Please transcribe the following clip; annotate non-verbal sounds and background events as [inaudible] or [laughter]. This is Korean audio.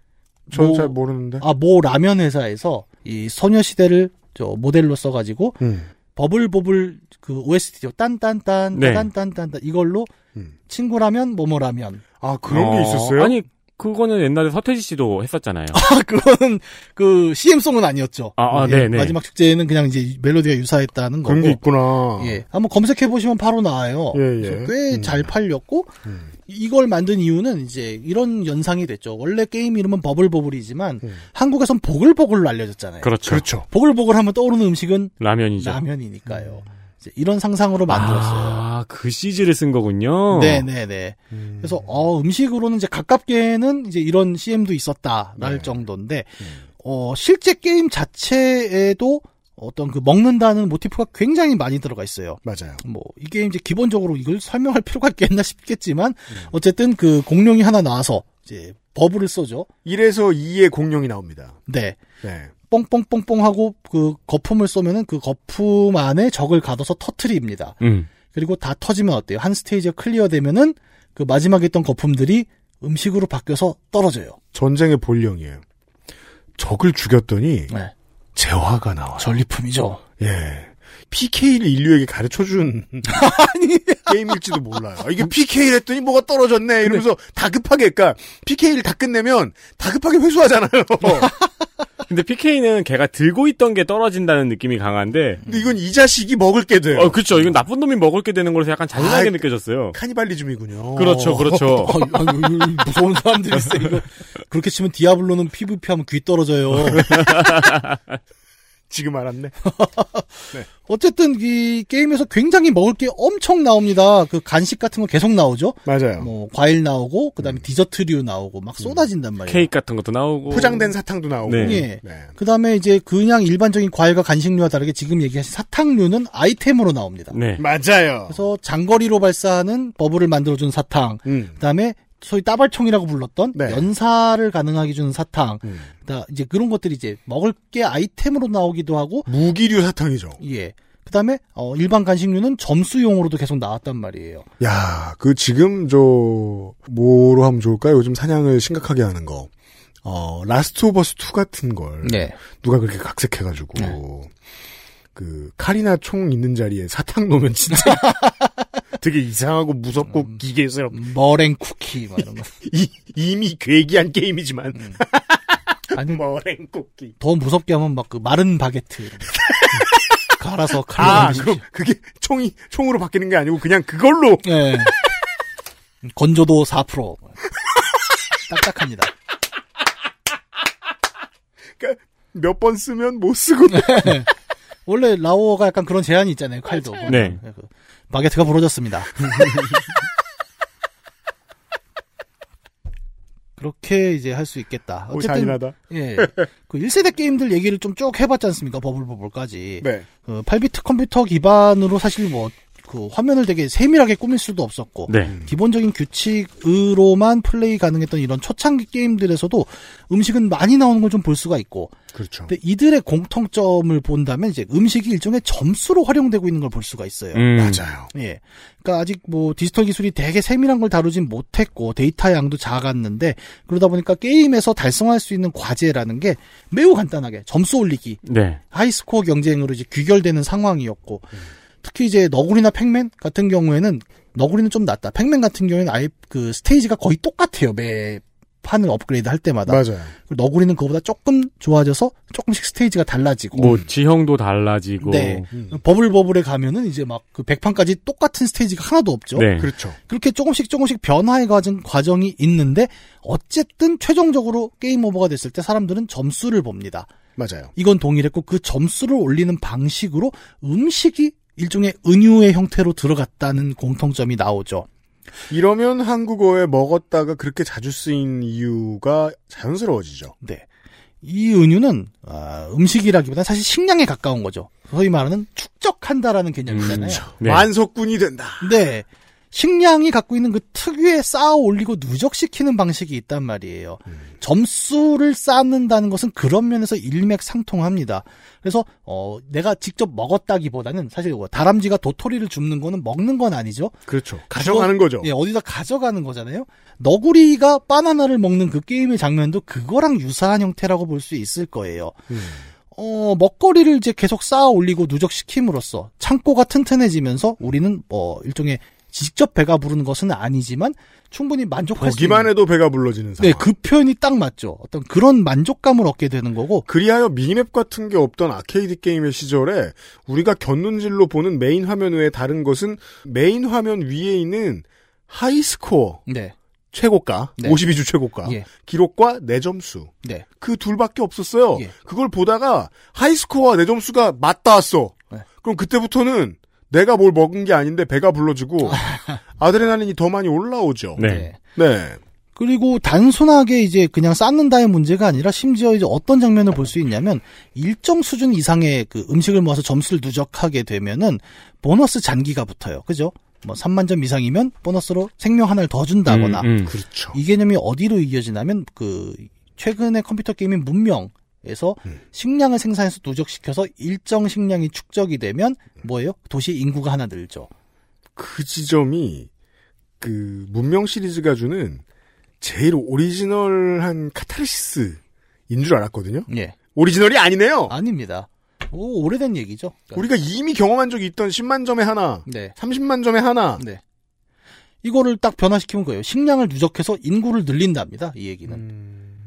저는 뭐- 잘 모르는데. 아, 모 라면 회사에서 이 소녀시대를 저 모델로 써가지고 음. 버블버블 그 OST죠. 딴딴딴, 네. 딴딴딴, 딴 이걸로 음. 친구라면 뭐뭐라면. [laughs] 아, 그런 어, 게 있었어요? 아니, 그거는 옛날에 서태지 씨도 했었잖아요. 아, 그거는 그 CM송은 아니었죠. 아, 아, 예, 네네. 마지막 축제에는 그냥 이제 멜로디가 유사했다는 그런 거고. 게 있구나. 예, 한번 검색해 보시면 바로 나와요. 어. 예, 예. 음. 꽤잘 팔렸고 이걸 만든 이유는 이제 이런 연상이 됐죠. 원래 게임 이름은 버블버블이지만 한국에선 보글보글로 알려졌잖아요. 그렇죠. 그렇죠. 보글보글하면 떠오르는 음식은 라면이죠. 라면이니까요. 이제 이런 상상으로 만들었어요. 아, 그 CG를 쓴 거군요. 네네네. 음. 그래서 어, 음식으로는 이제 가깝게는 이제 이런 CM도 있었다랄 정도인데 어, 실제 게임 자체에도 어떤 그 먹는다는 모티프가 굉장히 많이 들어가 있어요. 맞아요. 뭐 이게 이제 기본적으로 이걸 설명할 필요가 있겠나 싶겠지만 어쨌든 그 공룡이 하나 나와서 이제 버블을 쏘죠. 1에서 2의 공룡이 나옵니다. 네. 네. 뽕뽕뽕뽕 하고 그 거품을 쏘면은 그 거품 안에 적을 가둬서 터트립니다. 음. 그리고 다 터지면 어때요? 한 스테이지가 클리어되면은 그 마지막에 있던 거품들이 음식으로 바뀌어서 떨어져요. 전쟁의 본령이에요. 적을 죽였더니 네. 재화가 나와요. 전리품이죠. 예. PK를 인류에게 [laughs] 가르쳐준 게임일지도 몰라요. 아, 이게 PK를 했더니 뭐가 떨어졌네 이러면서 다급하게 그러니까 PK를 다 끝내면 다급하게 [laughs] 회수하잖아요. 어. 근데 PK는 걔가 들고 있던 게 떨어진다는 느낌이 강한데. 근데 이건 이 자식이 먹을 게 돼요. 어, 그렇죠. 이건 나쁜 놈이 먹을 게 되는 거라서 약간 잔인하게 느껴졌어요. 그, 카니발리즘이군요. 그렇죠, 그렇죠. 어, 아, 아, 아, 무서운 사람들이 있어 이거. 그렇게 치면 디아블로는 PVP 하면 귀 떨어져요. [laughs] 지금 알았네. 네. 어쨌든 이 게임에서 굉장히 먹을 게 엄청 나옵니다. 그 간식 같은 거 계속 나오죠. 맞아요. 음. 뭐 과일 나오고 그다음에 디저트류 나오고 막 쏟아진단 말이에요. 케이크 같은 것도 나오고 포장된 사탕도 나오고. 네. 예. 그다음에 이제 그냥 일반적인 과일과 간식류와 다르게 지금 얘기하신 사탕류는 아이템으로 나옵니다. 네. 맞아요. 그래서 장거리로 발사하는 버블을 만들어준 사탕, 음. 그다음에 소위 따발총이라고 불렀던 네. 연사를 가능하게 주는 사탕, 음. 그다 이제 그런 것들이 이제 먹을 게 아이템으로 나오기도 하고, 무기류 사탕이죠. 예. 그다음에 어, 일반 간식류는 점수용으로도 계속 나왔단 말이에요. 야, 그 지금 저 뭐로 하면 좋을까요? 요즘 사냥을 심각하게 하는 거. 어, 라스트 오브 어스 2 같은 걸 네. 누가 그렇게 각색해 가지고 네. 그 칼이나 총 있는 자리에 사탕 놓으면 [laughs] 진짜 되게 이상하고 무섭고 기괴스럽 머랭 쿠키 막 이런 거. 이, 이미 괴기한 게임이지만 [laughs] 아니 머랭 쿠키. 더 무섭게 하면 막 그 마른 바게트. 이런 거. 갈아서 칼로 아, 만드십시오. 그럼 그게 총이 총으로 바뀌는 게 아니고 그냥 그걸로 예. 건조도 4%. 딱딱합니다. 그러니까 몇 번 쓰면 못 쓰고 원래 라오가 약간 그런 제한이 있잖아요, 칼도. 네. 그 바게트가 부러졌습니다. 그렇게 이제 할 수 있겠다. 오, 어쨌든 뭐 잔인하다. 예. 그 1세대 게임들 얘기를 좀 쭉 해봤지 않습니까? 버블버블까지. 네. 그 8비트 컴퓨터 기반으로 사실 뭐 그 화면을 되게 세밀하게 꾸밀 수도 없었고 네. 기본적인 규칙으로만 플레이 가능했던 이런 초창기 게임들에서도 음식은 많이 나오는 걸 좀 볼 수가 있고 그렇죠. 근데 이들의 공통점을 본다면 이제 음식이 일종의 점수로 활용되고 있는 걸 볼 수가 있어요. 음. 맞아요. 예. 그러니까 아직 뭐 디지털 기술이 되게 세밀한 걸 다루진 못했고 데이터 양도 작았는데 그러다 보니까 게임에서 달성할 수 있는 과제라는 게 매우 간단하게 점수 올리기, 네. 하이스코어 경쟁으로 이제 귀결되는 상황이었고 특히 이제 너구리나 팩맨 같은 경우에는 너구리는 좀 낫다. 팩맨 같은 경우에는 아예 그 스테이지가 거의 똑같아요. 매 판을 업그레이드 할 때마다. 맞아요. 그리고 너구리는 그보다 조금 좋아져서 조금씩 스테이지가 달라지고. 뭐 지형도 달라지고. 네. 음. 버블버블에 가면은 이제 막 그 백판까지 똑같은 스테이지가 하나도 없죠. 네. 그렇죠. 그렇게 조금씩 조금씩 변화의 과정, 과정이 있는데 어쨌든 최종적으로 게임 오버가 됐을 때 사람들은 점수를 봅니다. 맞아요. 이건 동일했고 그 점수를 올리는 방식으로 음식이 일종의 은유의 형태로 들어갔다는 공통점이 나오죠. 이러면 한국어에 먹었다가 그렇게 자주 쓰인 이유가 자연스러워지죠. 네. 이 은유는 아, 음식이라기보다는 사실 식량에 가까운 거죠. 소위 말하는 축적한다라는 개념이잖아요. 네. 만석군이 된다. 네. 식량이 갖고 있는 그 특유의 쌓아 올리고 누적시키는 방식이 있단 말이에요. 점수를 쌓는다는 것은 그런 면에서 일맥상통합니다. 그래서 어, 내가 직접 먹었다기보다는 사실 뭐 다람쥐가 도토리를 줍는 거는 먹는 건 아니죠. 그렇죠. 가져가는 거죠. 예, 어디다 가져가는 거잖아요. 너구리가 바나나를 먹는 그 게임의 장면도 그거랑 유사한 형태라고 볼 수 있을 거예요. 음. 어, 먹거리를 이제 계속 쌓아 올리고 누적시킴으로써 창고가 튼튼해지면서 우리는 뭐 일종의 직접 배가 부르는 것은 아니지만 충분히 만족할 수 보기만 있는 해도 배가 불러지는 상황. 네, 그 표현이 딱 맞죠. 어떤 그런 만족감을 얻게 되는 거고 그리하여 미니맵 같은 게 없던 아케이드 게임의 시절에 우리가 곁눈질로 보는 메인 화면 외에 다른 것은 메인 화면 위에 있는 하이스코어 네. 최고가 네. 52주 최고가 예. 기록과 내 점수 네. 그 둘밖에 없었어요. 예. 그걸 보다가 하이스코어와 내 점수가 맞닿았어. 네. 그럼 그때부터는 내가 뭘 먹은 게 아닌데 배가 불러지고 아드레날린이 더 많이 올라오죠. 네. 네. 네. 그리고 단순하게 이제 그냥 쌓는다의 문제가 아니라 심지어 이제 어떤 장면을 볼 수 있냐면 일정 수준 이상의 그 음식을 모아서 점수를 누적하게 되면은 보너스 잔기가 붙어요. 그죠? 뭐 3만 점 이상이면 보너스로 생명 하나를 더 준다거나 음, 음. 그렇죠. 이 개념이 어디로 이어지냐면 그 최근에 컴퓨터 게임인 문명에서 식량을 생산해서 누적시켜서 일정 식량이 축적이 되면 뭐예요? 도시 인구가 하나 늘죠. 그 지점이 그 문명 시리즈가 주는 제일 오리지널한 카타르시스인 줄 알았거든요. 예. 오리지널이 아니네요. 아닙니다. 오, 오래된 얘기죠. 그러니까. 네. 우리가 이미 경험한 적이 있던 10만 점에 하나, 30만 점에 하나. 이거를 딱 변화시키는 거예요. 식량을 누적해서 인구를 늘린답니다. 이 얘기는.